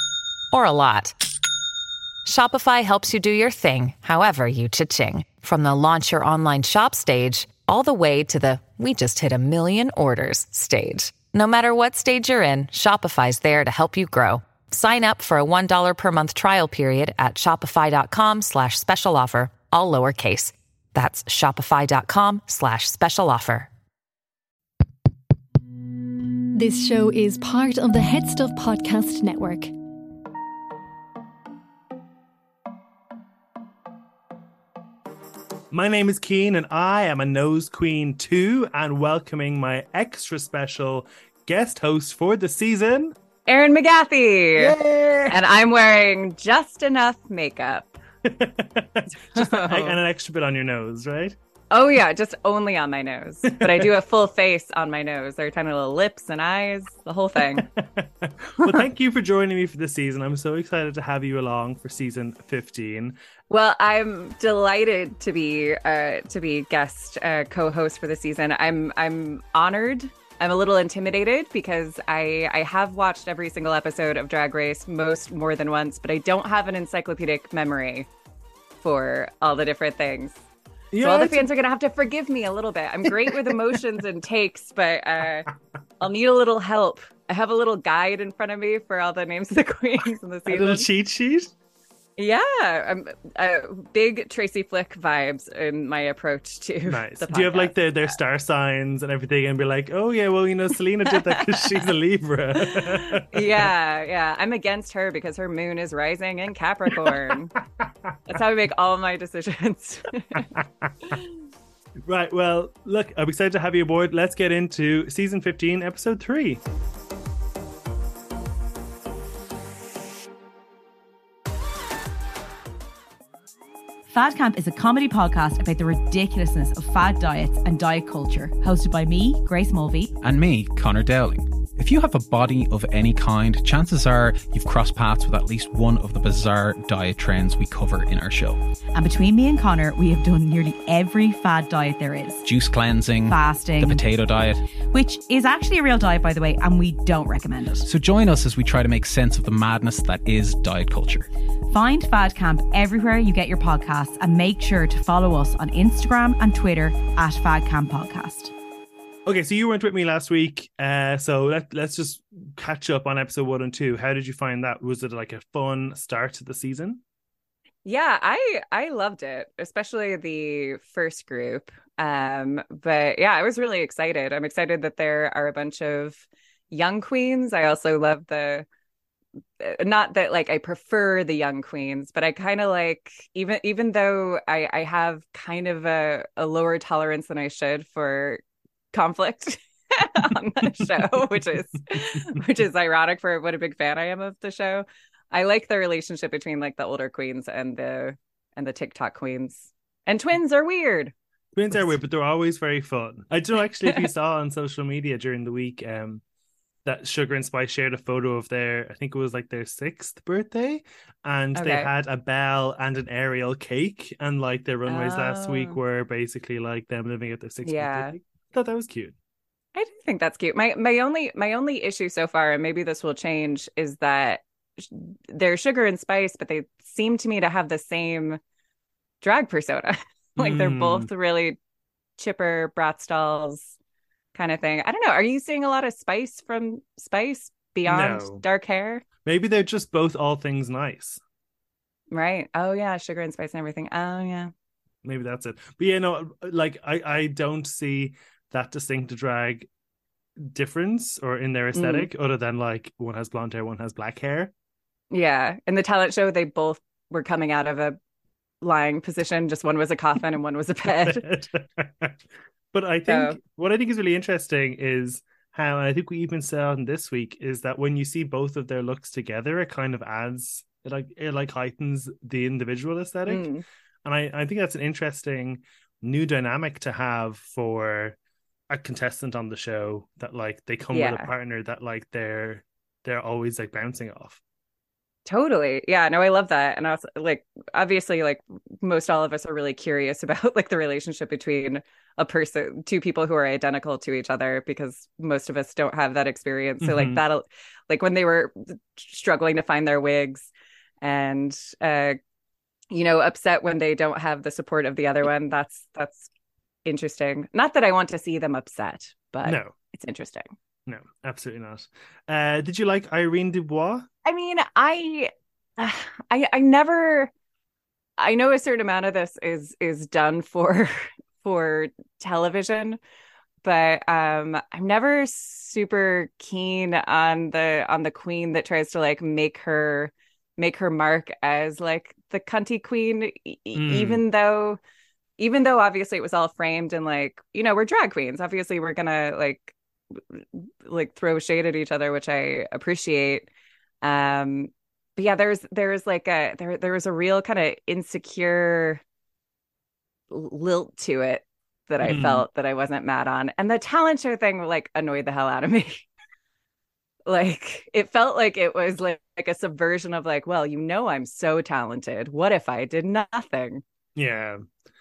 or a lot, Shopify helps you do your thing, however you cha-ching. From the launch your online shop stage, all the way to the we just hit a million orders stage. No matter what stage you're in, Shopify's there to help you grow. Sign up for a $1 per month trial period at shopify.com slash special offer, all lowercase. That's shopify.com slash special offer. This show is part of the HeadStuff Podcast Network. My name is Cian, and I am a Nose Queen too, and welcoming my extra special guest host for the season, Erin McGathy. Yay! And I'm wearing just enough makeup. Just a- and an extra bit on your nose, right? Oh, yeah, just only on my nose. But I do a full face on my nose. There are tiny little lips and eyes, the whole thing. well, thank you for joining me for this season. I'm so excited to have you along for season 15. Well, I'm delighted to be uh, to be guest uh, co-host for the season. I'm I'm honored. I'm a little intimidated because I I have watched every single episode of Drag Race most more than once, but I don't have an encyclopedic memory for all the different things. So all the fans are gonna have to forgive me a little bit. I'm great with emotions and takes, but uh, I'll need a little help. I have a little guide in front of me for all the names of the queens in the a season. little cheat sheet. Yeah, I'm uh, big Tracy Flick vibes in my approach to. Nice. Do you have like podcast. the, their star signs and everything and be like, oh, yeah, well, you know, Salina did that because she's a Libra. yeah, yeah. I'm against her because her moon is rising in Capricorn. That's how I make all my decisions. Right. Well, look, I'm excited to have you aboard. Let's get into season 15, episode 3. Fad Camp is a comedy podcast about the ridiculousness of fad diets and diet culture, hosted by me, Grace Mulvey. and me, Connor Dowling. If you have a body of any kind, chances are you've crossed paths with at least one of the bizarre diet trends we cover in our show. And between me and Connor, we have done nearly every fad diet there is. Juice cleansing, Fasting. the potato diet. Which is actually a real diet, by the way, and we don't recommend it. So join us as we try to make sense of the madness that is diet culture. Find Fad Camp everywhere you get your podcasts and make sure to follow us on Instagram and Twitter at Fad Camp Podcast. Okay, so you weren't with me last week, uh, so let, let's just catch up on episode one and two. How did you find that? Was it like a fun start to the season? yeah, I I loved it, especially the first group. Um, but yeah, I was really excited. I'm excited that there are a bunch of young queens. I also love the uh, not that like I prefer the young queens, but I kind of like even even though I I have kind of a a lower tolerance than I should for conflict on the show, which is which is ironic for what a big fan I am of the show. I like the relationship between like the older queens and the and the TikTok queens. And twins are weird. Twins are weird, but they're always very fun. I don't know actually if you saw on social media during the week um, that Sugar and Spice shared a photo of their, I think it was like their sixth birthday, and they had a Belle and an Ariel cake, and like their runways last week Oh. were basically like them living at their sixth Yeah. birthday. I thought that was cute. I do think that's cute. My my only my only issue so far, and maybe this will change, is that they're sugar and spice, but they seem to me to have the same drag persona. like they're Mm. both really chipper Bratz dolls kind of thing. I don't know. Are you seeing a lot of spice from Spice beyond No. dark hair? Maybe they're just both all things nice. Right. Oh yeah, sugar and spice and everything. Oh yeah. Maybe that's it. But yeah, no, like I, I don't see that distinct drag difference or in Mm. their aesthetic other than like one has blonde hair, one has black hair. Yeah. In the talent show, they both were coming out of a lying position. Just one was a coffin and one was a bed. but I think So- what I think is really interesting is how, and I think we even saw in this week, is that when you see both of their looks together, it kind of adds, it like it like heightens the individual aesthetic, Mm. and I I think that's an interesting new dynamic to have for a contestant on the show that like they come with a partner that like they're they're always like bouncing off. Totally. Yeah, no, I love that. And i was like obviously like most all of us are really curious about like the relationship between a person two people who are identical to each other because most of us don't have that experience. So like Mhm. that'll like when they were struggling to find their wigs and uh you know upset when they don't have the support of the other one, that's that's interesting. Not that I want to see them upset, but no, it's interesting. no, absolutely not. Uh, did you like Irene Dubois? I mean, I, I, I never. I know a certain amount of this is is done for for television, but um, I'm never super keen on the on the queen that tries to like make her make her mark as like the cunty queen, e- e- Mm. even though even though obviously it was all framed in like you know we're drag queens obviously we're gonna like like throw shade at each other which i appreciate um but yeah there's there's like a there there was a real kind of insecure lilt to it that i Mm. felt that i wasn't mad on and the talent show thing like annoyed the hell out of me like it felt like it was like, like a subversion of like well you know i'm so talented what if i did nothing Yeah.